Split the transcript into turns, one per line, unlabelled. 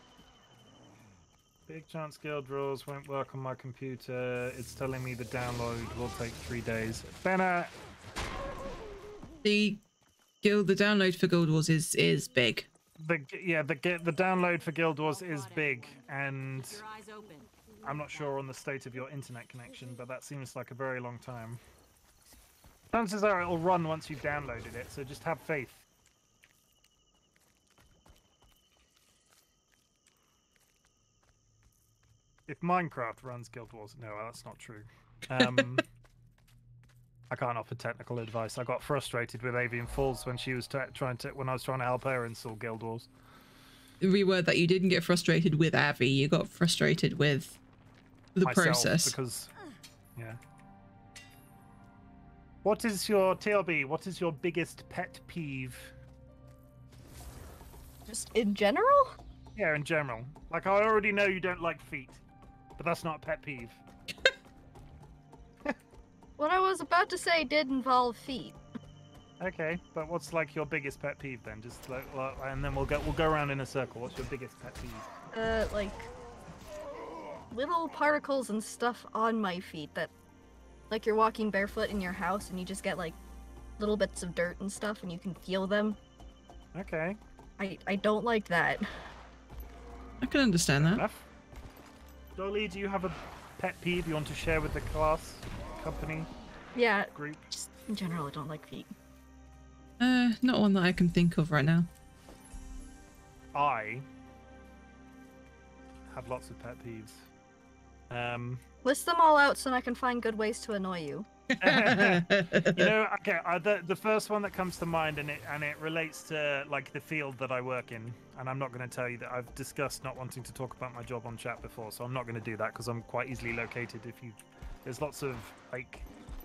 Big chance Guild Wars won't work on my computer. It's telling me the download will take three days. Vanna,
the guild, the download for Guild Wars is is big.
the yeah the ge- the download for Guild Wars is big, and
Your eyes open.
I'm not sure on the state of your internet connection, but that seems like a very long time. Chances are it'll run once you've downloaded it, so just have faith. If Minecraft runs Guild Wars, no, that's not true. Um, I can't offer technical advice. I got frustrated with Avian Falls when she was t- trying to when I was trying to help her install Guild Wars.
Reword that you didn't get frustrated with Avi, you got frustrated with the
myself
process.
because yeah what is your tlb what is your biggest pet peeve
Just in general?
yeah in general like i already know you don't like feet but that's not a pet peeve
What I was about to say did involve feet.
okay but what's like your biggest pet peeve then just like, like and then we'll go we'll go around in a circle what's your biggest pet peeve
Uh, like little particles and stuff on my feet that, like you're walking barefoot in your house and you just get like little bits of dirt and stuff and you can feel them.
okay
I I don't like that.
I can understand that.
enough dolly do you have a pet peeve you want to share with the class company
Yeah,
group
just in general, I don't like feet.
Uh, not one that I can think of right now.
I have lots of pet peeves. Um,
List them all out so I can find good ways to annoy you.
you know, okay, uh, the the first one that comes to mind, and it and it relates to like the field that I work in, and I'm not going to tell you that I've discussed not wanting to talk about my job on chat before, so I'm not going to do that because I'm quite easily located. If you, there's lots of like